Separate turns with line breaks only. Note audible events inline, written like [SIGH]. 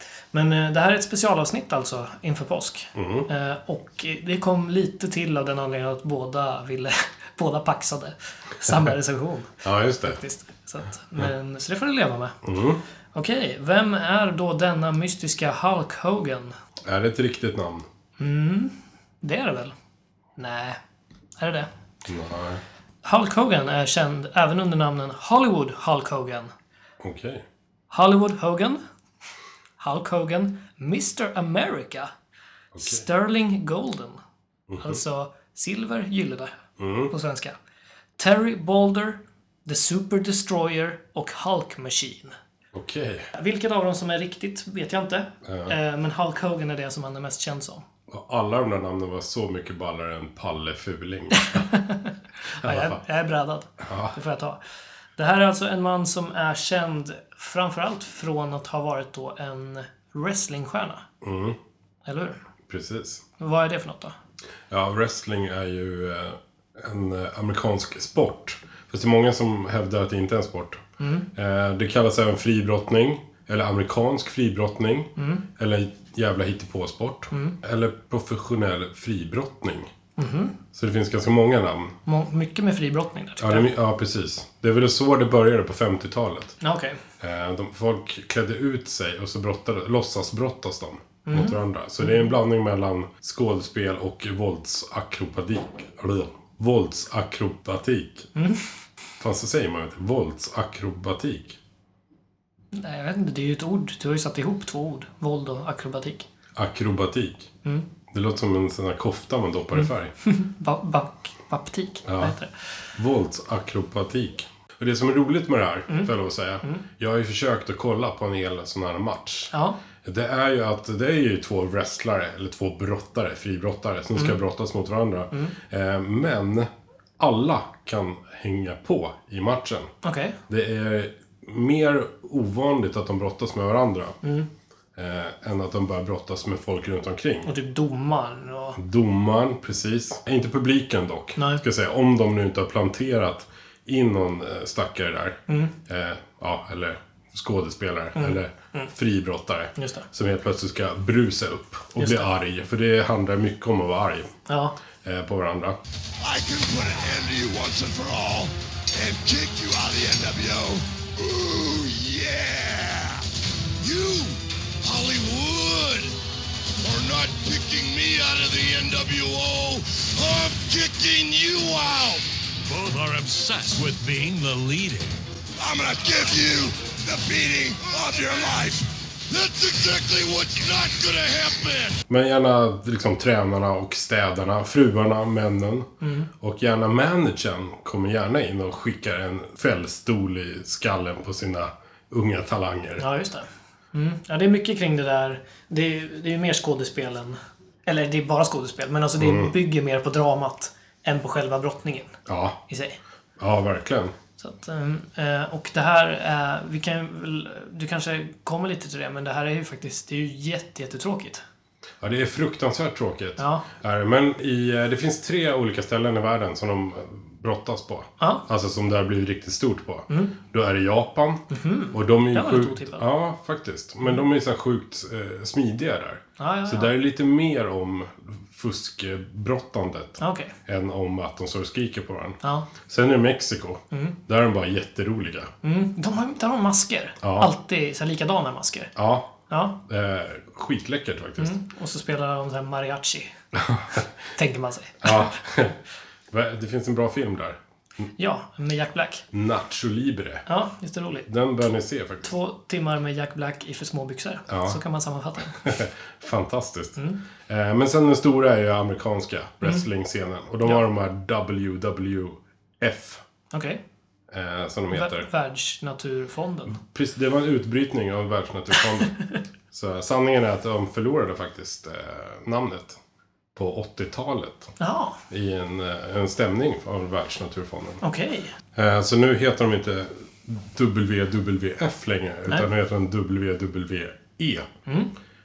Men eh, det här är ett specialavsnitt alltså, inför påsk. Eh, och eh, det kom lite till av den anledningen att båda ville, [LAUGHS] båda paxade samma recension.
Ja, just det.
Faktiskt. Så, att, men, så det får du leva med. Okej, vem är då denna mystiska Hulk Hogan?
Är det ett riktigt namn?
Det är det väl? Nej, är det det?
Nej.
Hulk Hogan är känd även under namnen Hollywood Hulk Hogan,
Okej.
Hollywood Hogan, Hulk Hogan, Mr America, Sterling Golden, alltså silver gyllene på svenska, Terry Boulder, The Super Destroyer och Hulk Machine.
Okej.
Vilket av dem som är riktigt vet jag inte, Eh, men Hulk Hogan är det som han är mest känd som.
Och Alla de där namnen var så mycket ballare än Palle Fuling.
Ja, jag, är- jag är brädad. Det får jag ta. Det här är alltså en man som är känd framförallt från att ha varit då en wrestlingstjärna.
Mm.
Eller hur?
Precis.
Vad är det för något då?
Ja, wrestling är ju eh, en eh, amerikansk sport. Fast det är många som hävdar att det inte är en sport. Eh, Det kallas även fribrottning. Eller amerikansk fribrottning. Eller jävla hittepåsport. Eller professionell fribrottning. Så det finns ganska många namn.
Må- mycket med fribrottning där
Ja,
tycker jag.
det, ja, precis. Det är väl så det började på 50-talet.
Ja, Okej.
Eh, de, folk klädde ut sig och så brottade, låtsasbrottas de mot varandra. Så det är en blandning mellan skådespel och våldsakrobatik. Eller, Våldsakrobatik. Fan, så säger man inte. Våldsakrobatik.
Nej, jag vet inte. Det är ju ett ord. Du har ju satt ihop två ord. Våld och akrobatik.
Akrobatik. Det låter som en sån här kofta man doppar i färg.
Ba- bak- baptik. Vad heter det?
Våldsakrobatik. Och det som är roligt med det här, får jag lov att säga. Jag har ju försökt att kolla på en hel sån här match.
Ja.
Det är ju att det är ju två wrestlare, eller två brottare, fribrottare, som ska brottas mot varandra. Eh, men alla kan hänga på i matchen.
Okej.
Det är mer ovanligt att de brottas med varandra. eh, än att de börjar brottas med folk runt omkring.
Och typ domaren och...
Domaren, precis. Inte publiken dock.
Nej.
Ska jag säga, om de nu inte har planterat in någon eh, stackare där.
Mm.
Eh, ja, eller skådespelare. Eller fribrottare.
Mm. Just det.
Som helt plötsligt ska brusa upp och bli arg. För det handlar mycket om att vara arg
Ja.
eh, på varandra.
I can put an end to you once and for all and kick you out of the NWO. Ooh, yeah! You, Hollywood, are not kicking me out of the NWO. I'm kicking you out.
Both are obsessed with being the leader.
I'm gonna give you the beating of your life. That's exactly what's not gonna happen.
Men gärna liksom tränarna och städarna, fruarna, männen.
Mm.
Och gärna managern kommer gärna in och skickar en fällstol i skallen på sina unga talanger.
Ja, just det. Mm. Ja, det är mycket kring det där. Det är ju det är ju mer skådespel än... Eller det är bara skådespel, men alltså det bygger mer på dramat än på själva brottningen
Ja,
i sig.
ja verkligen.
Så att, eh, och det här är... Vi kan, väl- du kanske kommer lite till det, men det här är ju faktiskt... Det är ju jätte, jättetråkigt.
Ja, det är fruktansvärt tråkigt.
Ja.
Är det. Men i, eh, det finns tre olika ställen i världen som de eh, brottas på.
Ja. Mm.
Alltså som det har blivit riktigt stort på. Då är det Japan. Och de är ju
Mhm. Det var lite
sjukt...
otippat.
Ja, faktiskt. Men de är ju så här sjukt eh, smidiga där.
Ja, ja,
Så
ja.
där är lite mer om fuskbrottandet.
Ja, Okej.
Än om att de står och skriker på varandra.
Ja.
Sen är det Mexiko. Där är de bara jätteroliga.
Mm. De har, där har de masker.
Ja.
Alltid så här likadana masker.
Ja,
Ja.
eh, skitläckert faktiskt.
Och så spelar de så här mariachi. tänker man sig. [LAUGHS]
Ja. det finns en bra film där.
Ja, med Jack Black.
Nacho Libre.
Ja, just det roligt.
Den bör ni se faktiskt. [LAUGHS]
Två timmar med Jack Black i för små byxor.
Ja.
Så kan
[LAUGHS]
man sammanfatta det.
Fantastiskt. Eh, men sen den stora är ju amerikanska wrestlingscenen. Och de har de här WWF.
Okej.
Eh, som de
Vär-
heter.
Världsnaturfonden.
Precis, det var en utbrytning av Världsnaturfonden. Så sanningen är att de förlorade faktiskt eh, namnet på 80-talet
Ja,
i en, eh, en stämning av Världsnaturfonden.
okej.
Eh, så nu heter de inte WWF längre,
Nej.
utan nu heter de WWE.